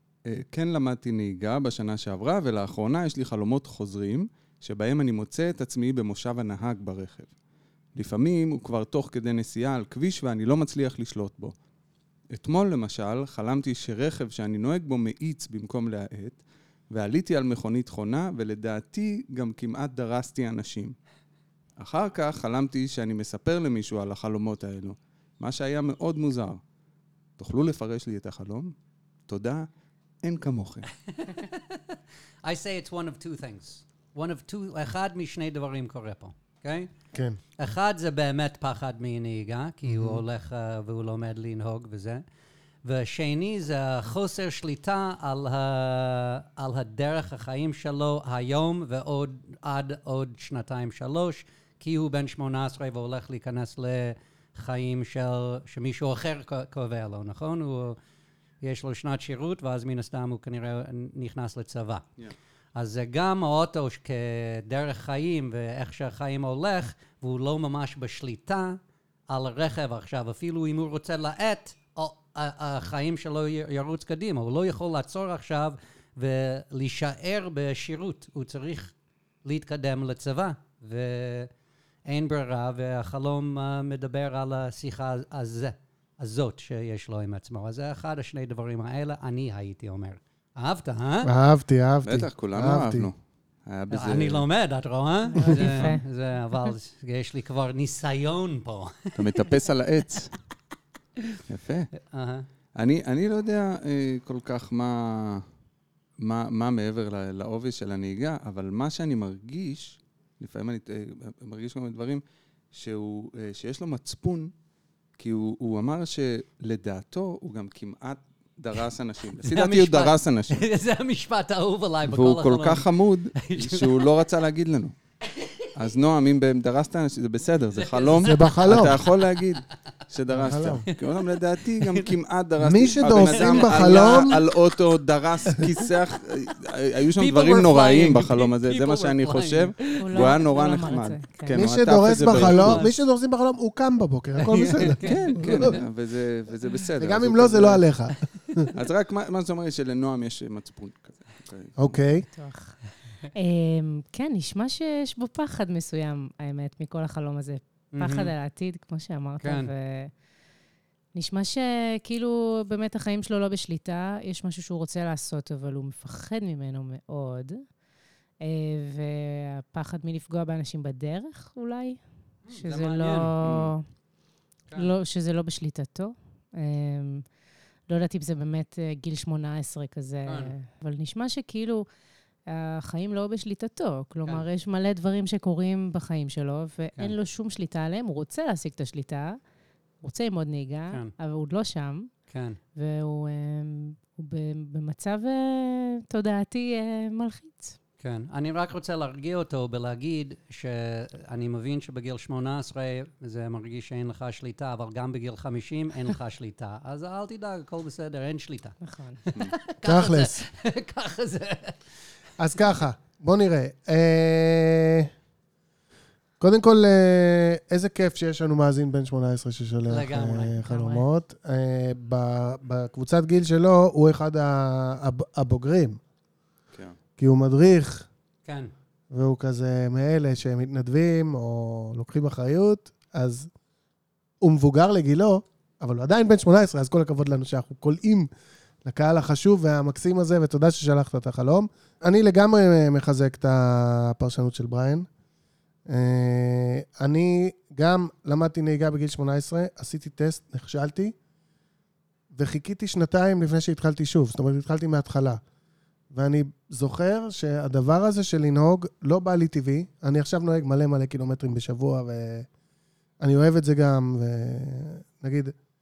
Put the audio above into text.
אה, כן למדתי נהיגה בשנה שעברה, ולאחרונה יש לי חלומות חוזרים, שבהם אני מוצא את עצמי במושב הנהג ברכב. לפעמים הוא כבר תוך כדי נסיעה על כביש ואני לא מצליח לשלוט בו. אתמול, למשל, חלמתי שרכב שאני נוהג בו מאיץ במקום להאט, ועליתי על מכונית חונה, ולדעתי גם כמעט דרסתי אנשים. אחר כך חלמתי שאני מספר למישהו על החלומות האלו. מה שהיה מאוד מוזר. תוכלו לפרש לי את החלום? תודה, אין כמוכם. I say it's one of two things. One of two, אחד משני דברים קורה פה, אוקיי? כן. אחד זה באמת פחד מנהיגה, כי הוא הולך אה, והוא לומד לנהוג וזה. והשני זה חוסר שליטה על, ה... על הדרך החיים שלו היום ועוד עד עוד שנתיים-שלוש, כי הוא בן 18 והולך להיכנס לחיים של... שמישהו אחר ק- קובע לו, נכון? הוא... יש לו שנת שירות, ואז מן הסתם הוא כנראה נכנס לצבא. אז זה גם האוטו ש- כדרך חיים ואיך שהחיים הולך, והוא לא ממש בשליטה על הרכב עכשיו. אפילו אם הוא רוצה להאט, או- ה- החיים שלו י- ירוץ קדימה. הוא לא יכול לעצור עכשיו ולהישאר בשירות. הוא צריך להתקדם לצבא, ואין ברירה, והחלום אה, מדבר על השיחה הזה, הזאת שיש לו עם עצמו. אז זה אחד השני דברים האלה, אני הייתי אומר. אהבת, אה? אהבתי, אהבתי. בטח, כולנו אהבתי. אהבנו. היה בזה... לא, אני לומד, את רואה? מאוד זה- יפה. זה, אבל יש לי כבר ניסיון פה. אתה מטפס על העץ. יפה. אהה. אני, אני לא יודע אה, כל כך מה, מה, מה מעבר ל- לעובש של הנהיגה, אבל מה שאני מרגיש, לפעמים אני אה, מרגיש כל מיני דברים, שהוא, אה, שיש לו מצפון, כי הוא, הוא אמר שלדעתו הוא גם כמעט דרס אנשים. לפי דעתי הוא המשפט. דרס אנשים. זה המשפט האהוב עליי אה, בכל והוא כל החלום. כך חמוד, שהוא לא רצה להגיד לנו. אז נועם, אם דרסת אנשים, זה בסדר, זה כן, חלום. זה בחלום. אתה יכול להגיד שדרסת. בחלום. כי אומנם לדעתי גם כמעט דרסתי. מי שדורסים הבן אדם בחלום- עלה על אוטו, דרס, כיסח, אה, היו שם People דברים were נוראים flying. בחלום הזה, זה People מה were שאני flying. חושב. הוא לא- והוא היה נורא הוא לא אמר את נחמד. זה, כן. כן, מי הוא עטף את שדורס זה בריחוק. בחלום, מי שדורסים בחלום, הוא קם בבוקר, הכל בסדר. כן, כן, וזה- וזה בסדר. וגם אז אם הוא לא, כזה- זה לא עליך. אז רק מה מה זאת אומרת שלנועם יש מצפון כזה. אוקיי. בטוח. אמ, כן, נשמע שיש בו פחד מסוים, האמת, מכל החלום הזה. פחד על העתיד, כמו שאמרת, כן. ו... נשמע שכאילו באמת החיים שלו לא בשליטה, יש משהו שהוא רוצה לעשות, אבל הוא מפחד ממנו מאוד. אה, והפחד מלפגוע באנשים בדך, אולי? שזה לא... כן. לא, שזה לא בשליטתו. אמ, לא יודעת אם זה באמת אה, גיל 18 כזה, כן. אבל נשמע שכאילו החיים לא בשליטתו. כלומר, יש מלא דברים שקורים בחיים שלו, כן. ואין לו שום שליטה עליהם. הוא רוצה להשיג את השליטה, הוא רוצה ללמוד נהיגה, כן. אבל הוא עוד לא שם, כן. והוא אמ, הוא ב- במצב אה, תודעתי אה, מלחיץ. כן. אני רק רוצה להרגיע אותו בלהגיד שאני מבין שבגיל 18 זה מרגיש שאין לך שליטה, אבל גם בגיל 50 אין לך שליטה. אז אל תדאג, הכל בסדר, אין שליטה. נכון. ככה זה. תכלס. ככה זה. אז ככה, בוא נראה. אה, קודם כל, אה, איזה כיף שיש לנו מאזין בן 18 ששולח אה, לגמרי, לגמרי. חלומות. אה, ב- בקבוצת גיל שלו, הוא אחד ה- הב- הבוגרים, כן. כי הוא מדריך, כן. והוא כזה מאלה שמתנדבים או לוקחים אחריות, אז הוא מבוגר לגילו, אבל הוא עדיין בן 18, אז כל הכבוד לנו שאנחנו כולאים לקהל החשוב והמקסים הזה, ותודה ששלחת את החלום. אני לגמרי אה, מחזק את הפרשנות של בריין. אה, אני גם למדתי נהיגה בגיל 18, עשיתי טסט, נכשלתי, וחיכיתי שנתיים לפני שהתחלתי שוב. זאת אומרת, התחלתי מההתחלה. ואני זוכר שהדבר הזה של לנהוג לא בא לי טבעי. אני עכשיו נוהג מלא מלא קילומטרים בשבוע, ואני אוהב את זה גם, ונגיד,